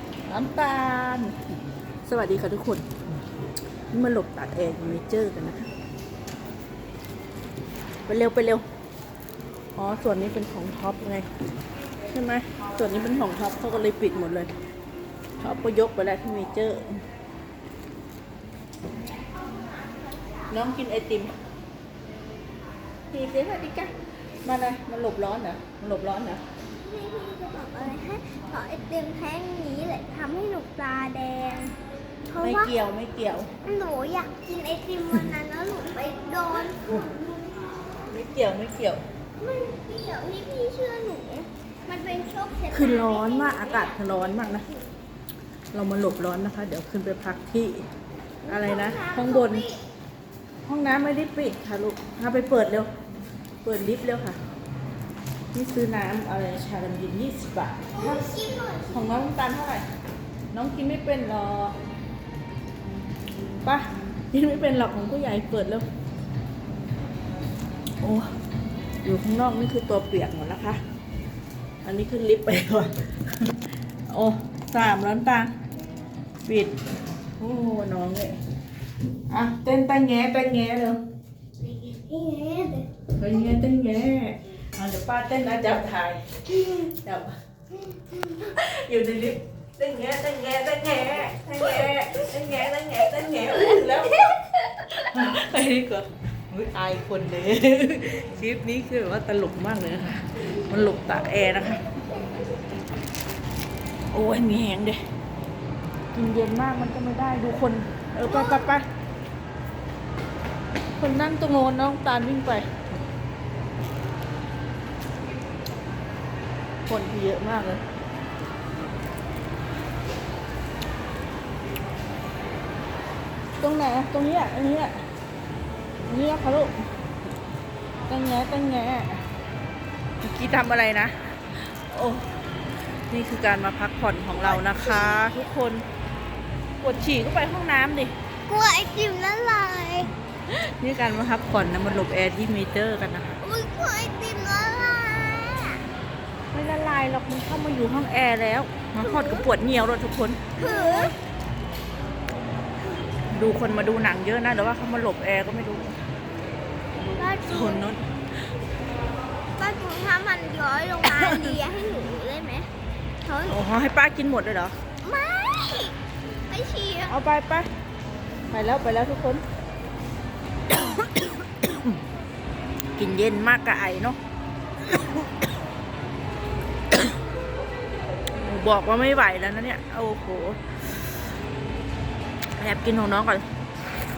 น้ำตาล สวัสดีค่ะทุกคนนี่มาหลบตัดแอร์เมเจอร์กันนะคะไปเร็วไปเร็ว อ๋อ ส่วนนี้เป็นของท็อปไง ใช่ไหม ส่วนนี้เป็นของท็อปเขาก็เลยปิดหมดเลย ท็อปก็ยกไปแล้วที่เมเจอร์ น้องกินไอติมพี่เจ๊สวัสดีจ้ะมาเลยมาหลบร้อนเหรอมาหลบร้อนเหรอ พี่พี่จะบอกอะไรให้ขอไอติมแท่งนี้แหละทำให้หนูตาแดง เพราะไม่ว่าเกี่ยวไม่เกี่ยว หนูอยากกินไอติมวันนั้นแล้วหนูไปโดนฝุ่นไม่เกี่ยวไม่เกี่ยว มันเกี่ยวที่พี่เชื่อหนู มันเป็นโชคชะตาคือร้อนมากอากาศร้อนมากนะ เรามาหลบร้อนนะคะ เดี๋ยวขึ้นไปพักที่อะไรนะข้างบน ห้องน้ำไม่ได้ปิดค่ะลูกพาไปเปิดเร็ว เปิดลิฟต์เร็วค่ะ นี่ซื้อน้ำอะไรชาดำเย็นยี่สิบบาทโอ้ยชิมหน่อยของน้องน้ำตาลเท่าไหร่ น้องกินไม่เป็นหรอกป่ะกินไม่เป็นหรอกของผู้ใหญ่เปิดแล้ว โอ้อยู่ข้างนอกนี่คือตัวเปียกหมดแล้วค่ะอันนี้ขึ้นลิฟต์ไปก่อนโอ้สามแล้วน้ำตาลปิด โอ้น้องเลยอะเต้นเต้นแง่เต้นแง่เร็วนี่ไงเต้นแง่เต้นแง่อะ เดี๋ยวป้าเต้นนะจับถ่ายจับอยู่ในลิฟต์เต้นแง่เต้นแง่เต้นแง่เต้นแง่เต้นแง่เต้นแง่เต้นแง่แล้วไปดีกว่าอุ๊ยอายคนเลยคลิปนี้คือแบบว่าตลกมากเลยนะคะมันหลบตากแอร์นะคะ โอ้ยมีแหงเด้กินเย็นมากมันก็ไม่ได้ดูคน เออไปไปไปคนนั่งตรงโน้นน้องตาลวิ่งไป คนเยอะมากเลยตรงไหนอะตรงนี้อะตรงนี้อะตรงนี้อะค่ะลูกตั้งแงตั้งแงเมื่อกี้ทำอะไรนะ โอ้ นี่คือการมาพักผ่อนของเรานะคะ ทุกคนปวดฉี่ก็ไปห้องน้ำดิ กลัวไอติมละลาย นี่การมาพักผ่อนนะมันหลบแอร์ที่เมเจอร์กันนะคะอุ้ยกลัวไอติมายหรอกมันเข้ามาอยู่ห้องแอร์แล้วมาพอดกับปวดเหนียวเลยทุกคนหือดูคนมาดูหนังเยอะนะแต่ว่าเขามาหลบแอร์ก็ไม่รู้ป้าคจูนนู้นป้าจูถ้ามันย้อยลงมาเลียให้หนูได้ไหมเขาโอ้โหให้ป้ากินหมดเลยเหรอ ไม่ ไม่เชียร์เอาไปไปไปแล้วไปแล้วทุกคน กินเย็นมากกะไอเนาะ บอกว่าไม่ไหวแล้วนะเนี่ยโอ้โหแอบกินของน้องก่อน